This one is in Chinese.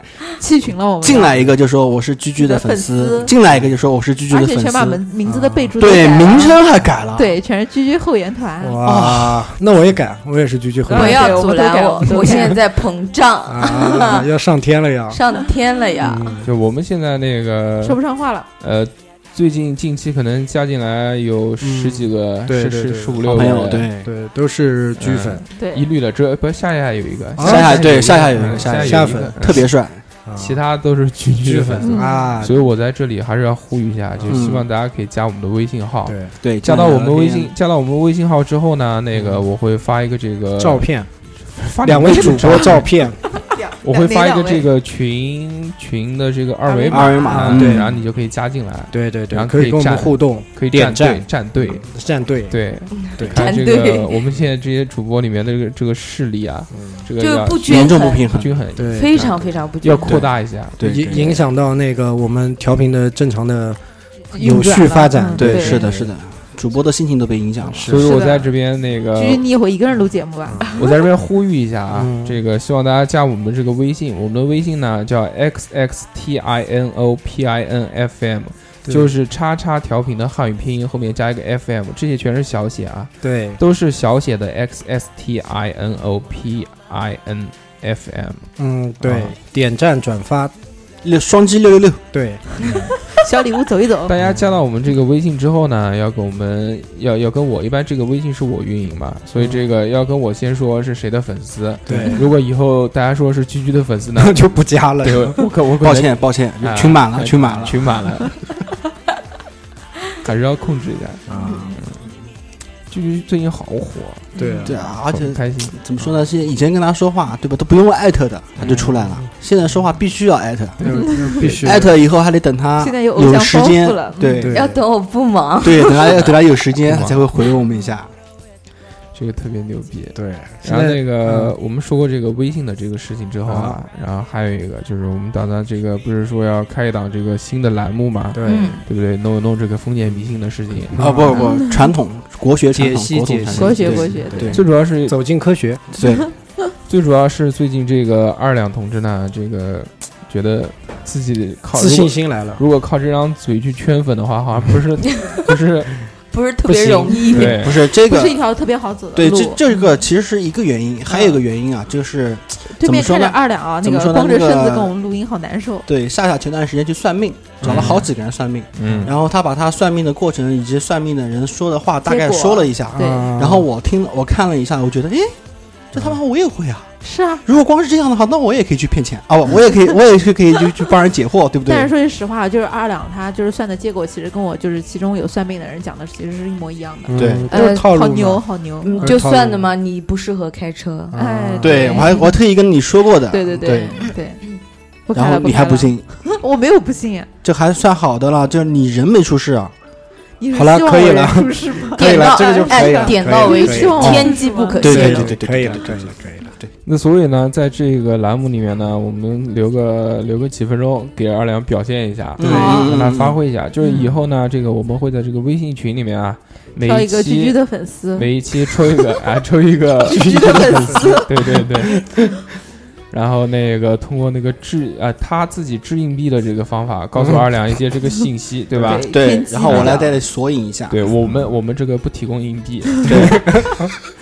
弃群了我们啊进来一个就说我是居居的粉你的粉丝丝，进来一个就说我是居居而的且粉全把丝，啊名名字的备注都对，改了名称啊还改了，，对，全是居居后援团，哇，那我也改，我也是居居不回来对要我阻们都改拦了我我们，都我改现在在膨胀，啊， 要上天了要，上天了呀！嗯就我们现在那个说不上话了。呃，最近近期可能加进来有十几个，对十对十对十五好六个朋友，人，对，嗯对，都是居粉，一对，律了。这不夏夏有嗯一个，啊夏夏对夏夏有有一个夏夏有一个粉特别帅，啊其他都是居居居粉。粉嗯啊，所以我在这里还是要呼吁一下，就嗯希望大家可以加我们的微信号，对，对，加到我们微进来聊信天，，加到我们微信号之后呢，那个我会发一个这个照，片，发两位主播照，片，我会发一个这个，个群群的这个二维码，二维啊码，嗯对，对，然后你就可以加进来，对对对然，后可可以以跟我站们互动，可以点站队赞站队，站队，对对看这 站嗯队个我们现在这些主播里面的这嗯个这个势力啊，这个就要不均严重不衡，平不衡，均衡，对，非常非常不均要衡。扩大一下。对，影对影响到那个我们调频的正常的有运转序了发展嗯，对对是的，是的，主播的心情都被影响了，所以是我的在这边那个，居居，你以后一个人录节目嗯吧。我在这边呼吁一下啊，嗯这个希望大家加我们的这个微信，我们的微信呢叫 x x t i n o p i n f m，对就是叉叉调频的汉语拼音后面加一个 f m，这些全是小写啊，对，都是小写的 x s t i n o p i n f m。嗯对啊，点赞转发，六双击六六六，对，小礼物走一走，大家加到我们这个微信之后呢，要跟我们要要跟我，一般这个微信是我运营嘛，所以这个要跟我先说是谁的粉丝。对如果以后大家说是居居的粉 丝呢，那就不加了，对我可我可抱能歉抱歉啊，群满了哎群满了，群满 了，还是要控制一下。啊，居居最近好火，对对啊，而且很开心。怎么说呢？现在以前跟他说话，对吧，都不用艾特的，他就出来了。现在说话必须要艾特，对，必须艾特以后还得等他现在有偶像有时包间袱了，对对要等我不忙，对，等他要等他有时间不忙他才会回我们一下。这个特别牛逼。对，现然后在嗯那个、我们说过这个微信的这个事情之后啊，然后还有一个就是我们打算这个不是说要开一档这个新的栏目嘛，对嗯，对不对？弄一弄这个封建迷信的事情，啊不不，传统国学传解析统国解统传统析嗯国学对国学，对对最主要是走进科学，对，最主要是最近这个二两同志呢，这个觉得自己靠自信心来了。如果如果靠这张嘴去圈粉的话，好像不是不是不不是特不别行容易。对不，是这不个是一，条特别好走的对，路。这这个其实是一个原因，还有一个原因啊，就是对面怎么说开呢着二两啊，那怎么个说呢光着那身个子跟我们录音，好难受。对夏夏前段时间去算命，找了好几个人算命，嗯然后他把他算命的过程以及算命的人说的话大概结果说了一下，对啊然后我听了我看了一下，我觉得，诶，这他妈我也会啊！是啊，如果光是这样的话，那我也可以去骗钱啊，我也可以，我也是可以去去帮人解惑，对不但对？是说句实话，就是二两他就是算的结果，其实跟我就是其中有算命的人讲的其实是一模一样的。嗯对都呃是套路好嘛牛，好牛！嗯嗯就套算路的嘛，你不适合开车，啊哎嗯对，我还我还特意跟你说过的，对对对对，不然开后了，你还开不了，信，我没有不信，这还算好的了，就是你人没出事啊。你是好了希望可以我人了出事 吗？可以点了到这个就可以了哎，点到可以为止了可以了，天机不可对泄对露对。对对，可以了对可以了可以了。那所以呢，在这个栏目里面呢，我们留个留个几分钟给二两表现一下，对好让嗯他发挥一下。就是以后呢，这个我们会在这个微信群里面啊，每挑一个居居期的粉丝，每一期抽一个啊，抽一个居居的粉丝，对对对。然后那个通过那个掷啊、他自己掷硬币的这个方法，告诉二两一些这个信息，对吧？对天，机然后我的来再索引一下，对我们我们这个不提供硬币， 对，